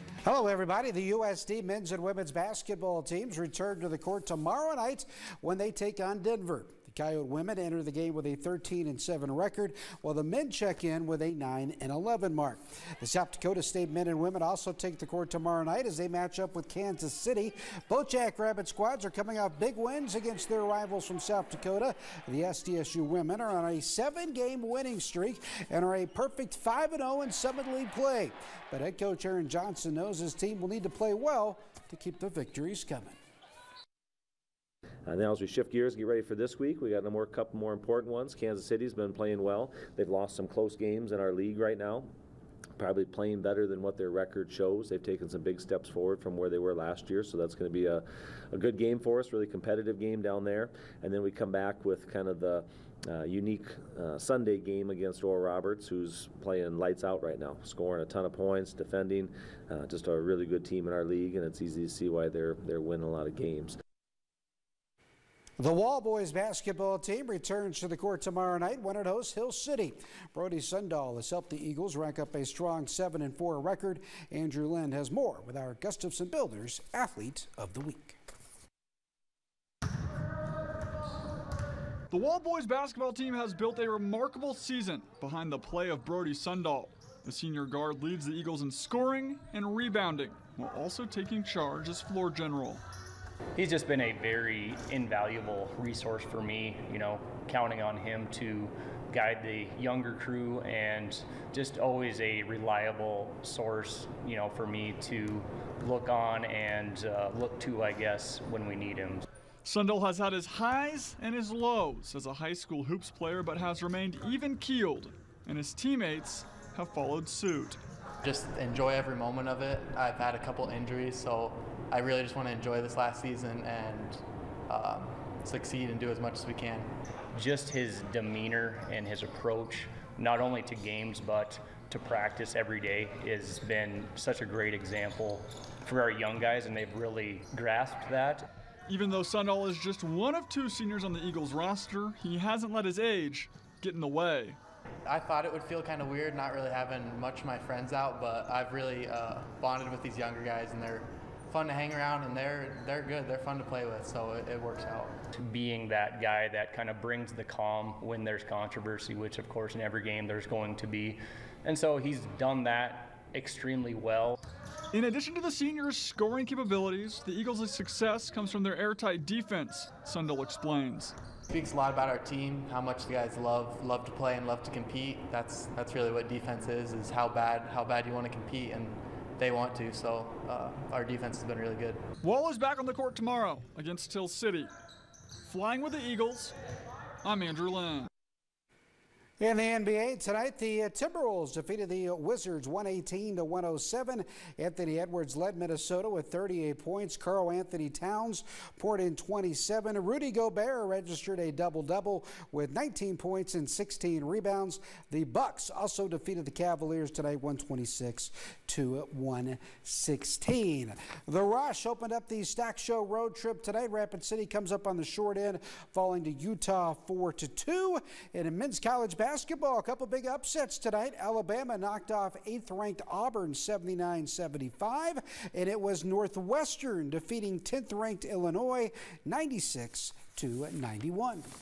Hello, everybody. The USD men's and women's basketball teams return to the court tomorrow night when they take on Denver. Coyote women enter the game with a 13 and 7 record, while the men check in with a 9 and 11 mark. The South Dakota State men and women also take the court tomorrow night as they match up with Kansas City. Both Jackrabbit squads are coming off big wins against their rivals from South Dakota. The SDSU women are on a seven-game winning streak and are a perfect 5 and 0 in Summit League play. But head coach Aaron Johnston knows his team will need to play well to keep the victories coming. Uh, now, as we shift gears, get ready for this week, we got a more couple more important ones. Kansas City's been playing well. They've lost some close games in our league right now. Probably playing better than what their record shows. They've taken some big steps forward from where they were last year, so that's going to be a, a good game for us, really competitive game down there. And then we come back with kind of the uh, unique uh, Sunday game against Oral Roberts, who's playing lights out right now, scoring a ton of points, defending. Uh, just a really good team in our league, and it's easy to see why they're they're winning a lot of games. The Wall Boys basketball team returns to the court tomorrow night when it hosts Hill City. Brody Sundahl has helped the Eagles rank up a strong 7 and 4 record. Andrew Lind has more with our Gustafson Builders Athlete of the Week. The Wall Boys basketball team has built a remarkable season behind the play of Brody Sundahl. The senior guard leads the Eagles in scoring and rebounding while also taking charge as floor general he's just been a very invaluable resource for me, you know, counting on him to guide the younger crew and just always a reliable source, you know, for me to look on and uh, look to, I guess, when we need him. Sundahl has had his highs and his lows as a high school hoops player, but has remained even keeled, and his teammates have followed suit. Just enjoy every moment of it. I've had a couple injuries, so I really just want to enjoy this last season and um, succeed and do as much as we can. Just his demeanor and his approach, not only to games but to practice every day, has been such a great example for our young guys, and they've really grasped that. Even though Sundahl is just one of two seniors on the Eagles roster, he hasn't let his age get in the way. I thought it would feel kind of weird not really having much of my friends out, but I've really uh, bonded with these younger guys, and they're fun to hang around, and they're they're good. They're fun to play with, so it, it works out. Being that guy that kind of brings the calm when there's controversy, which of course in every game there's going to be, and so he's done that extremely well. In addition to the seniors' scoring capabilities, the Eagles' success comes from their airtight defense, Sundahl explains. Speaks a lot about our team, how much the guys love love to play and love to compete. That's that's really what defense is, is how bad how bad you want to compete and they want to. So uh, our defense has been really good. Wall is back on the court tomorrow against Hill City. Flying with the Eagles, I'm Andrew Lind. In the NBA tonight, the uh, Timberwolves defeated the Wizards 118 to 107. Anthony Edwards led Minnesota with 38 points. Karl-Anthony Towns poured in 27. Rudy Gobert registered a double-double with 19 points and 16 rebounds. The Bucks also defeated the Cavaliers tonight 126 to 116. The Rush opened up the Stock Show road trip tonight. Rapid City comes up on the short end, falling to Utah 4 to 2. And in men's college basketball, a couple big upsets tonight. Alabama knocked off 8th ranked Auburn 79 75, and it was Northwestern defeating 10th ranked Illinois 96 to 91.